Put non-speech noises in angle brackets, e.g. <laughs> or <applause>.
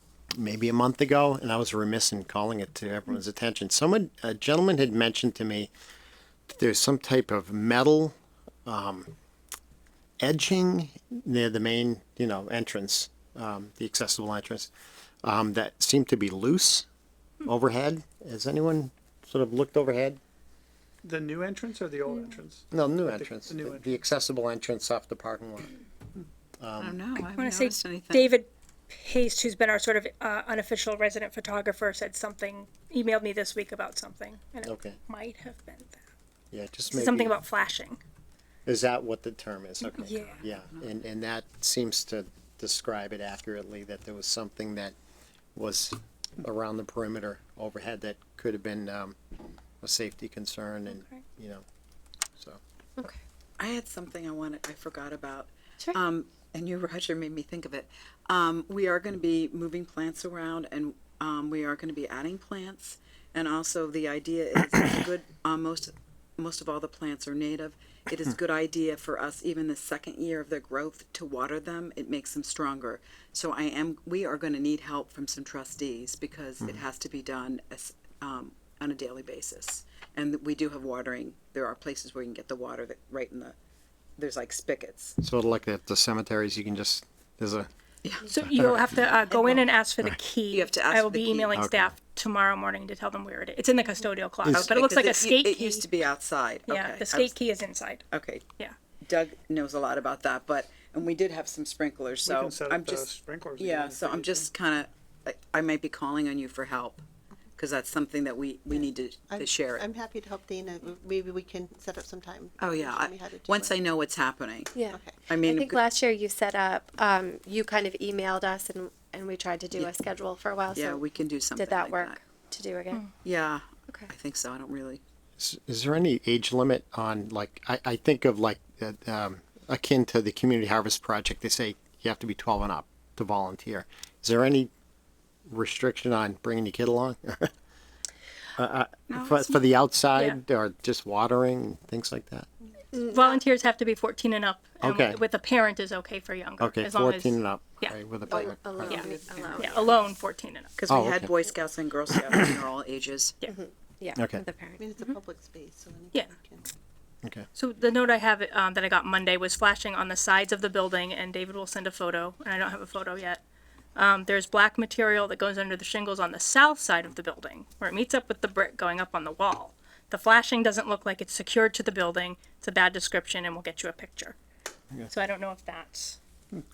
maybe a month ago, and I was remiss in calling it to everyone's Mm-hmm. attention. Someone, a gentleman, had mentioned to me, that there's some type of metal, um, edging near the main, you know, entrance, um, the accessible entrance um, that seem to be loose overhead. Has anyone sort of looked overhead? The new entrance or the Mm. old entrance? No, new entrance, the new the, entrance. accessible entrance off the parking lot. I um, don't know. I I want haven't to noticed say anything. David Pace, who's been our sort of uh, unofficial resident photographer, said something, emailed me this week about something. And it Okay. might have been that. Yeah, just maybe. something about flashing. Is that what the term is? Okay. Yeah. Yeah, and, and that seems to describe it accurately, that there was something that was around the perimeter overhead that could have been, um, a safety concern and, Okay. you know, so. okay I had something I wanted, I forgot about. Sure. Um, and you, Roger, made me think of it. Um, we are going to be moving plants around and, um, we are going to be adding plants. And also the idea is it's a good, um, most, most of all the plants are native. It is a good idea for us, even the second year of their growth, to water them. It makes them stronger. So I am, we are going to need help from some trustees because it has to be done as, um, on a daily basis. And we do have watering. There are places where you can get the water that right in the there's like spigots. Sort of like at the cemeteries, you can just, there's a, So you'll have to uh, go in and ask for the key. You have to ask I will for the be key. emailing Okay. staff tomorrow morning to tell them where it is. It's in the custodial closet, Oh, but it looks Because like a skate It key. used to be outside. yeah, Okay. I the skate was- key is inside. Okay, Yeah. Doug knows a lot about that, but and we did have some sprinklers, We so can set I'm up the just sprinklers. yeah. again if So we I'm need to. just kind of I, I might be calling on you for help because that's something that we we need to, I'm- to share it. I'm happy to help Dana. Maybe we can set up some time. oh to yeah, show I, me how to do once it. I know what's happening. yeah Okay. I I mean, think g- last year you set up, um, you kind of emailed us and, and we tried to do a schedule for a while. yeah, so we can do something. did that like work to do again? Yeah, Okay. I think so. I don't really. Is, is there any age limit on like I, I think of like uh, um, akin to the community harvest project? They say you have to be twelve and up to volunteer. Is there any restriction on bringing your kid along <laughs> uh, uh, for, for the outside or just watering things like that? Mm, Volunteers have to be 14 and up. And Okay. With a parent is okay for younger. Okay, as long as, fourteen and up. Oh, yeah. right, with a parent. Alone, Yeah. alone. Yeah, alone 14 and up. Because Oh, we had okay. Boy Scouts and Girl Scouts, and they're all ages. Yeah. Okay. with The I parent. mean, Mm-hmm. it's a public space, so Yeah. anybody can. Okay. So the note I have um, that I got Monday was flashing on the sides of the building, and David will send a photo, and I don't have a photo yet. Um, there's black material that goes under the shingles on the south side of the building, where it meets up with the brick going up on the wall. The flashing doesn't look like it's secured to the building. It's a bad description, and we'll get you a picture. So I don't know if that's